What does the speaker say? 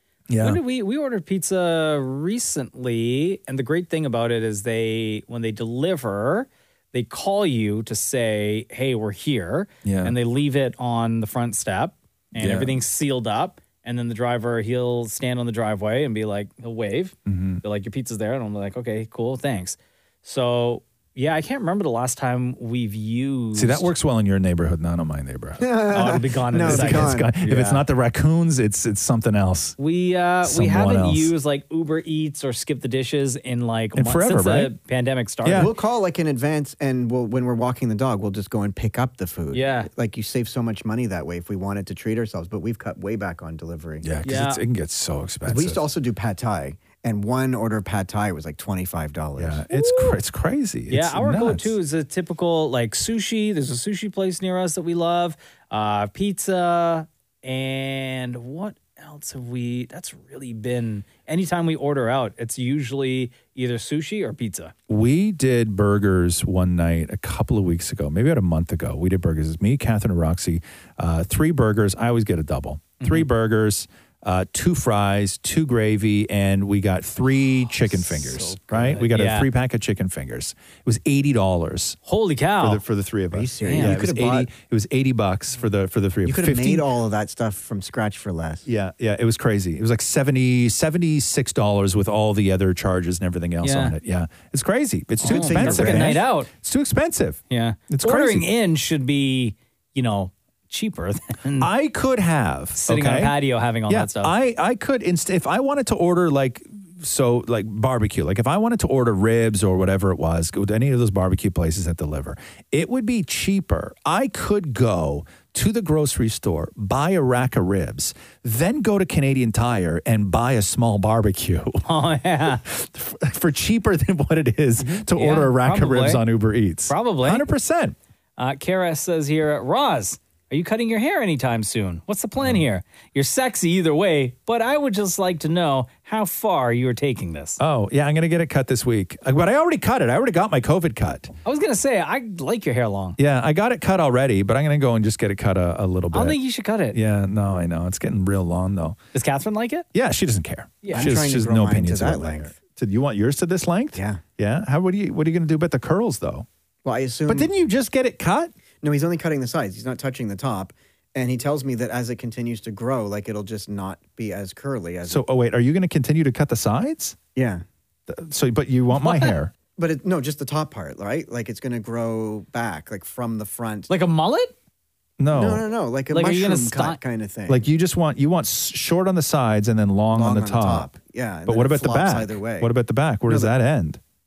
Yeah. When did we we ordered pizza recently, and the great thing about it is they when they deliver, they call you to say, "Hey, we're here," Yeah. and they leave it on the front step, and Yeah. everything's sealed up. And then the driver, he'll stand on the driveway and be like, he'll wave. Mm-hmm. They're like, "Your pizza's there," and I'm like, "Okay, cool, thanks." So yeah, I can't remember the last time we've used. See, that works well in your neighborhood, not in my Uh, neighborhood. Oh, it'll be gone in a It's second. gone. It's gone. If it's Yeah. not the raccoons, it's it's something else. We uh, we Someone haven't else. used like Uber Eats or Skip the Dishes in like In months forever, since the right? pandemic started. We'll call like in advance and we'll when we're walking the dog, we'll just go and pick up the food. Yeah. Like you save so much money that way if we wanted to treat ourselves, but we've cut way back on delivery. Yeah, 'cause it's- it can get so expensive. We used to also do pad thai and one order of pad thai was like $25. Yeah, it's cra- it's crazy. yeah, our go-to is a typical like sushi. There's a sushi place near us that we love. Uh, pizza and what else have we? That's really been anytime we order out, it's usually either sushi or pizza. We did burgers one night a couple of weeks ago, maybe about a month ago. We did burgers. It's me, Catherine, and Roxy. Uh, three burgers. I always get a double. Mm-hmm. Three burgers, uh, two fries, two gravy, and we got Oh, three chicken fingers. right? We got Yeah. a three pack of chicken fingers. It was eighty dollars. Holy cow! For the, for the three of us. serious? Yeah, it You was could've eighty. bought- it was eighty bucks for the for the three. You of could us. have 15 made all of that stuff from scratch for less. yeah, yeah, it was crazy. It was like 70 $76 with all the other charges and everything else Yeah. on it. Yeah. It's crazy. It's too Oh, expensive. It's like a man. night out. It's too expensive. Yeah, It's ordering crazy. in should be you know cheaper than I could have sitting on a okay? patio having all yeah, that stuff. I I could inst- if I wanted to order like so like barbecue, like if I wanted to order ribs or whatever it was, go to any of those barbecue places that deliver, it would be cheaper. I could go to the grocery store, buy a rack of ribs, then go to Canadian Tire and buy a small barbecue. Oh yeah, Mm-hmm. for cheaper than what it is to Yeah, order a rack probably. of ribs on Uber Eats. Probably. 100%. Uh, Kara says here, Roz, are you cutting your hair anytime soon? What's the Mm. plan here? You're sexy either way, but I would just like to know how far you are taking this. Oh, yeah, I'm going to get it cut this week. Uh, But I already cut it. I already got my COVID cut. I was going to say, I like your hair long. Yeah, I got it cut already, but I'm going to go and just get it cut a, a little I bit. don't think you should cut it. Yeah, no, I know. It's getting real long, though. Does Catherine like it? Yeah, she doesn't care. Yeah. I'm she has, trying she to has grow no mine to opinions that about length. Did you want yours to this length? Yeah. Yeah. How? What do you? What are you going to do about the curls, though? Well, I assume. But didn't you just get it cut? No, he's only cutting the sides. He's not touching the top. And he tells me that as it continues to grow, like it'll just not be as curly as. So, oh wait, are you going to continue to cut the sides? Yeah. Th- So, but you want my hair? But it, no, just the top part, right? Like it's going to grow back, like from the front. Like a mullet? No. No, no, no. Like a Like, are you mushroom gonna cut stop- kind of thing. Like you just want you want s- short on the sides and then long, on, the, on the top. top. Yeah, and But then what it about the flops back? either way. What about the back? Where does that end?